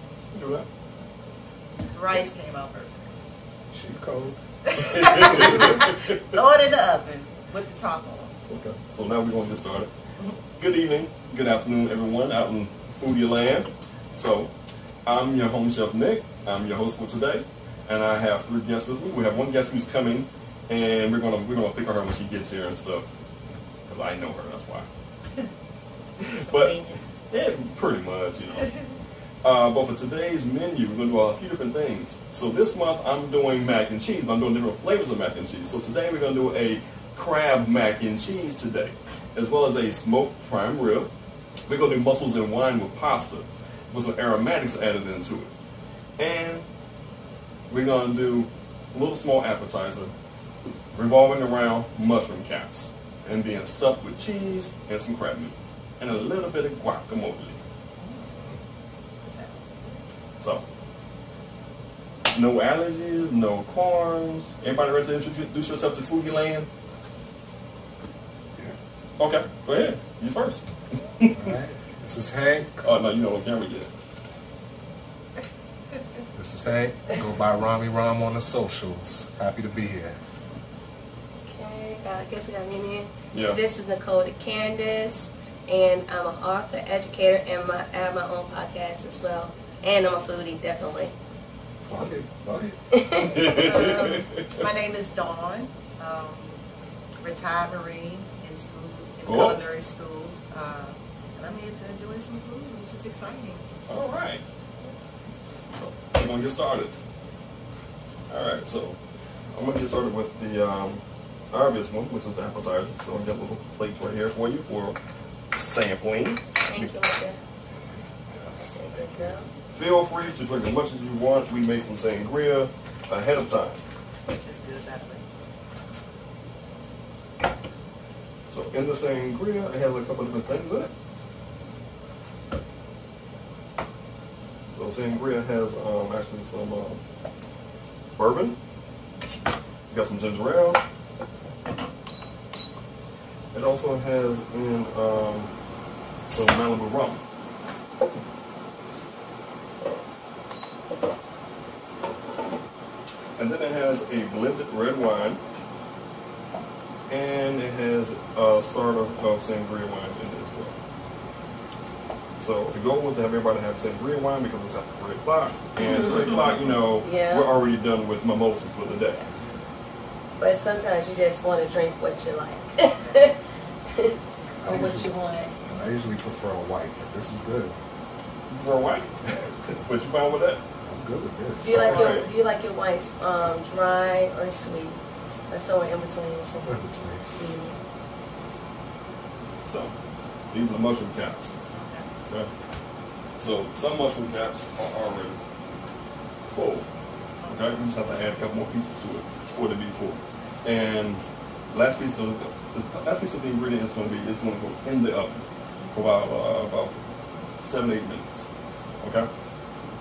foodie land. So I'm your home chef Nick. I'm your host for today, and I have three guests with me. We have one guest who's coming, and we're gonna we're gonna pick on her when she gets here and stuff, because I know her. That's why. but yeah, pretty much, you know. Uh, but for today's menu, we're going to do a few different things. So this month, I'm doing mac and cheese, but I'm doing different flavors of mac and cheese. So today, we're going to do a crab mac and cheese today, as well as a smoked prime rib. We're to do mussels and wine with pasta, with some aromatics added into it. And we're going to do a little small appetizer revolving around mushroom caps and being stuffed with cheese and some crab meat and a little bit of guacamole. So, no allergies, no corns. Everybody ready to introduce yourself to Foodie Land? Yeah. Okay, go ahead. You first. All right. This is Hank. Oh, no, you don't on camera yet. This is Hank. Go by Rami Ram on the socials. Happy to be here. Okay, I guess I got me in. Yeah. This is Nicole to Candace, and I'm an author, educator, and my, I have my own podcast as well. And I'm a foodie, definitely. Fuck it. Fuck it. Um, my name is Dawn, um, retired Marine Cool. culinary school. Uh, and I'm here to enjoy some food. This is exciting. All right. So, we're going to get started. All right, so I'm going to get started with the um, obvious one, which is the appetizer. So I've got little plates right here for you for sampling. Thank you. Yes. Feel free to drink as much as you want. We made some sangria ahead of time. Which is good that way. So in the sangria, it has a couple different things in it. So sangria has um, actually some um, bourbon. It's got some ginger ale. It also has in um, some Malibu rum. And then it has a blended red wine and it has a starter of sangria wine in it as well. So the goal was to have everybody have sangria wine because it's after three o'clock, and three o'clock, you know, Yeah. we're already done with mimosas for the day. But sometimes you just want to drink what you like. or what you want. And I usually prefer a white, but this is good. For a white, what you found with that? I'm good with this. Do you like your Alright. Do you like your whites um, dry or sweet? Or somewhere in between. Somewhere between. Mm. So these are the mushroom caps. Okay. So some mushroom caps are already full. Okay, we just have to add a couple more pieces to it for it to be full. And last piece of the last piece of the ingredient is going to be is going to go in the oven for about uh, about seven eight minutes. Okay,